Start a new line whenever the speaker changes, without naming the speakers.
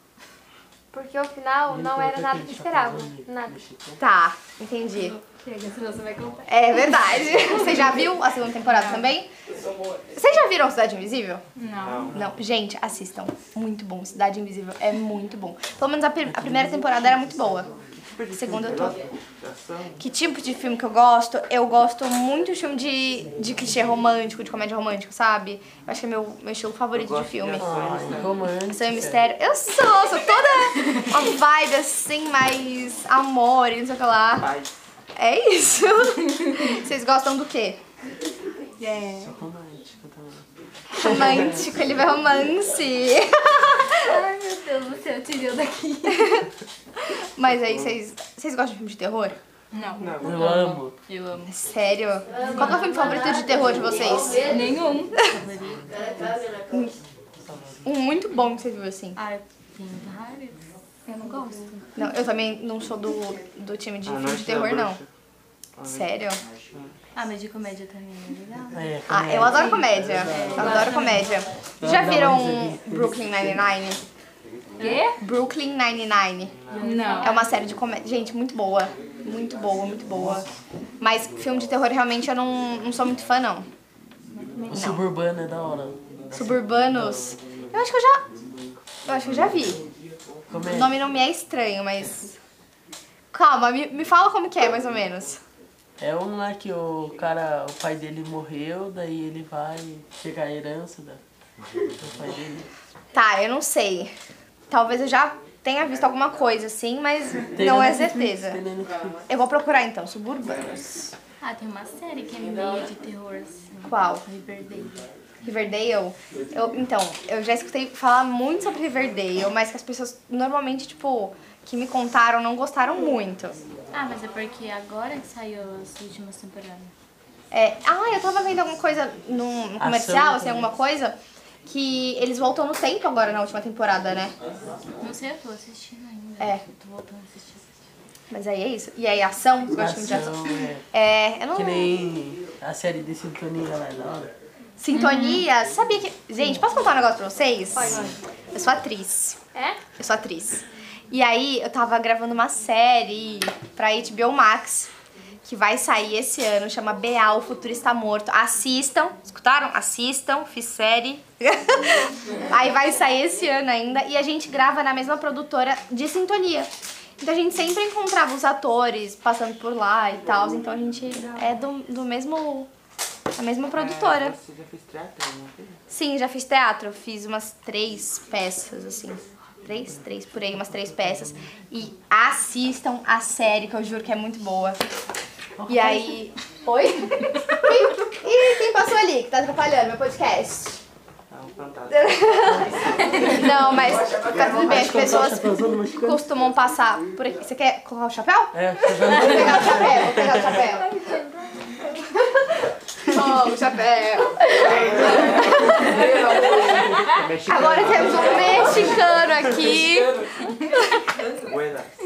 Porque o final não era nada que eu esperava. Nada.
Tá, entendi.
Chega, senão você vai contar.
É verdade. Você já viu a segunda temporada também? Vocês já viram Cidade Invisível?
Não.
Não, gente, assistam. Muito bom. Cidade Invisível é muito bom. Pelo menos a, pri- a primeira temporada era muito boa. A segunda eu tô.
De ação.
Que tipo de filme que eu gosto? Eu gosto muito de filme de, de clichê romântico, de comédia romântica, sabe? Eu acho que é meu, meu estilo favorito de filme.
né?
Romance.
Sou um mistério. Eu sou, sou toda uma vibe assim, mais amor e não sei o que lá.
Paz.
É isso. Vocês gostam do quê?
Só romântico também.
Romântico, ele vai romance.
Ai, meu Deus do céu, tirou daqui.
Mas aí, vocês, vocês gostam de filme de terror? É
Não.
Não. é
Eu amo.
Eu amo.
Sério? Qual que é o filme favorito de terror de vocês?
Nenhum.
Um muito bom que você viu assim.
Ai, tem vários. Eu não gosto.
Não, eu também não sou do, do time de
A
filme de
Noite da
terror, não.
Bruxa. é A Noite-
Sério?
Ah, mas de comédia também é legal.
É,
Ah, eu adoro comédia. Eu adoro comédia. Já viram Brooklyn Nine-Nine?
Quê?
Brooklyn Nine-Nine.
Não.
É uma série de comédia. Gente, muito boa. Muito boa, muito boa. Mas filme de terror realmente eu não, não sou muito fã, não.
O suburbano é da hora.
Suburbanos. Eu acho que eu já. Eu acho que eu já vi. O
Comédia.
nome não me é estranho, mas. Calma, me, me fala como que é, mais ou menos.
É um lá que o cara, o pai dele morreu, daí ele vai pegar a herança da, do pai dele.
Tá, eu não sei. Talvez eu já tenha visto alguma coisa assim, mas
Tem
não
na
é
Netflix,
certeza.
tem na Netflix.
Eu vou procurar então, Suburbanos.
Ah, tem uma série que é meio de terror, assim.
Qual?
Riverdale.
Riverdale. Eu, então, eu já escutei falar muito sobre Riverdale, mas que as pessoas normalmente, tipo, que me contaram não gostaram muito.
Ah, mas é porque agora que saiu as últimas temporadas.
É, ah, eu tava vendo alguma coisa num
Ah,
num comercial,
Ação
assim,
também.
alguma coisa, que eles voltam no tempo agora na última temporada, né?
Não sei, eu tô assistindo ainda.
É.
Tô voltando a assistir.
Mas aí é isso. E aí, ação? Você gosta de filme de ação?
Ação, é.
É, eu não.
Que nem a série de sintonia lá da hora.
Sintonia, sabia que. Gente, posso contar um negócio pra vocês? Eu sou atriz.
É?
Eu sou atriz. E aí, eu tava gravando uma série pra HBO Max, que vai sair esse ano, chama BA, O Futurista Morto. Assistam, escutaram? Assistam, fiz série. aí vai sair esse ano ainda. E a gente grava na mesma produtora de Sintonia. Então a gente sempre encontrava os atores passando por lá e tal. Então a gente é do, do mesmo. A mesma produtora.
Ah, Você já fez teatro, é? alguma coisa?
Sim, já fiz teatro. Eu Fiz umas três peças, assim. Três? Três, por aí, umas três peças. E assistam a série, que eu juro que é muito boa. E aí. Oi? Ih, quem passou ali que tá atrapalhando meu podcast?
Ah, um fantasma.
Não, mas tá tudo bem, as
Acho que eu tô
pessoas
chapeuzinho, mas que-
costumam passar por aqui. Você quer colocar o chapéu?
É, tá vendo?
Vou pegar o chapéu, vou pegar o chapéu. Oh, o chapéu.
É mexicano.
Agora temos um mexicano aqui.
Buena.